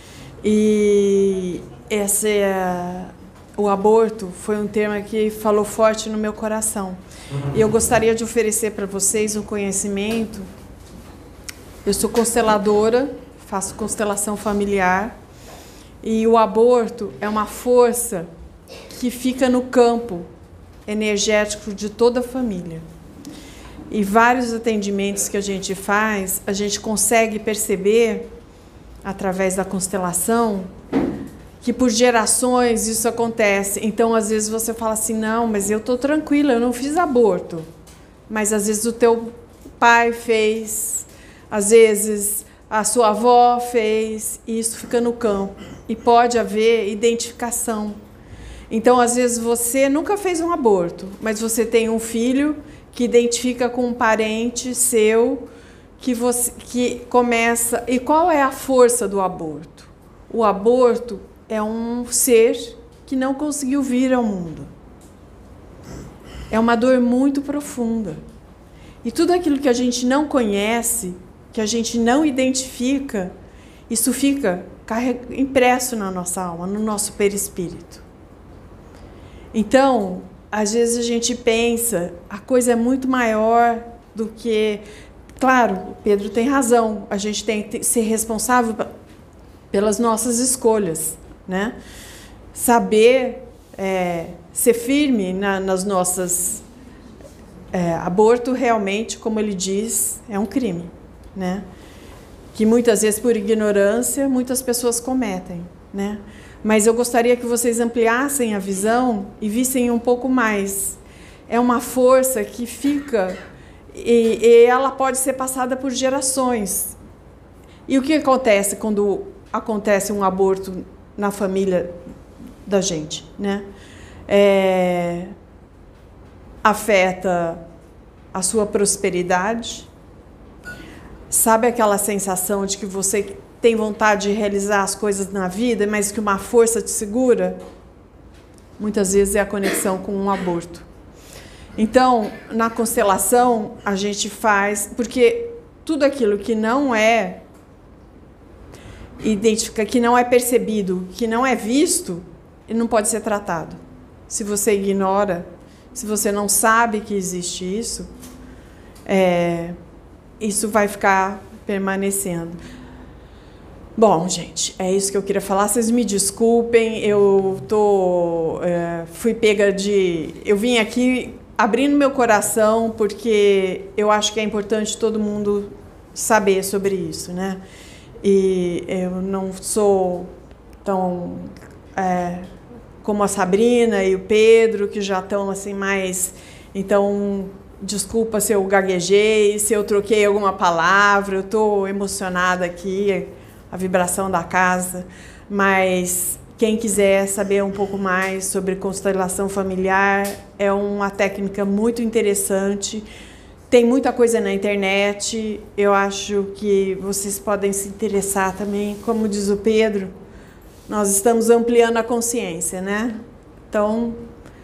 e esse é, o aborto foi um tema que falou forte no meu coração. E eu gostaria de oferecer para vocês um conhecimento. Eu sou consteladora, faço constelação familiar e o aborto é uma força que fica no campo energético de toda a família. E vários atendimentos que a gente faz, a gente consegue perceber, através da constelação, que por gerações isso acontece. Então, às vezes você fala assim: não, mas eu estou tranquila, eu não fiz aborto. Mas às vezes o teu pai fez, às vezes a sua avó fez, e isso fica no campo. E pode haver identificação então, às vezes, você nunca fez um aborto, mas você tem um filho que identifica com um parente seu que, você, que começa. E qual é a força do aborto? O aborto é um ser que não conseguiu vir ao mundo. É uma dor muito profunda. E tudo aquilo que a gente não conhece, que a gente não identifica, isso fica impresso na nossa alma, no nosso perispírito. Então, às vezes a gente pensa, a coisa é muito maior do que. Claro, Pedro tem razão, a gente tem que ser responsável pelas nossas escolhas, né? Saber é, ser firme na, nas nossas. É, aborto realmente, como ele diz, é um crime, né? Que muitas vezes por ignorância muitas pessoas cometem, né? mas eu gostaria que vocês ampliassem a visão e vissem um pouco mais. É uma força que fica e, e ela pode ser passada por gerações. E o que acontece quando acontece um aborto na família da gente, né? É, afeta a sua prosperidade. Sabe aquela sensação de que você tem vontade de realizar as coisas na vida, mas que uma força te segura, muitas vezes é a conexão com um aborto. Então, na constelação, a gente faz, porque tudo aquilo que não é identifica, que não é percebido, que não é visto, ele não pode ser tratado. Se você ignora, se você não sabe que existe isso, é, isso vai ficar permanecendo. Bom, gente, é isso que eu queria falar. Vocês me desculpem, eu tô, é, fui pega de, eu vim aqui abrindo meu coração porque eu acho que é importante todo mundo saber sobre isso, né? E eu não sou tão é, como a Sabrina e o Pedro que já estão assim mais, então desculpa se eu gaguejei, se eu troquei alguma palavra, eu estou emocionada aqui a vibração da casa, mas quem quiser saber um pouco mais sobre constelação familiar, é uma técnica muito interessante. Tem muita coisa na internet. Eu acho que vocês podem se interessar também, como diz o Pedro. Nós estamos ampliando a consciência, né? Então,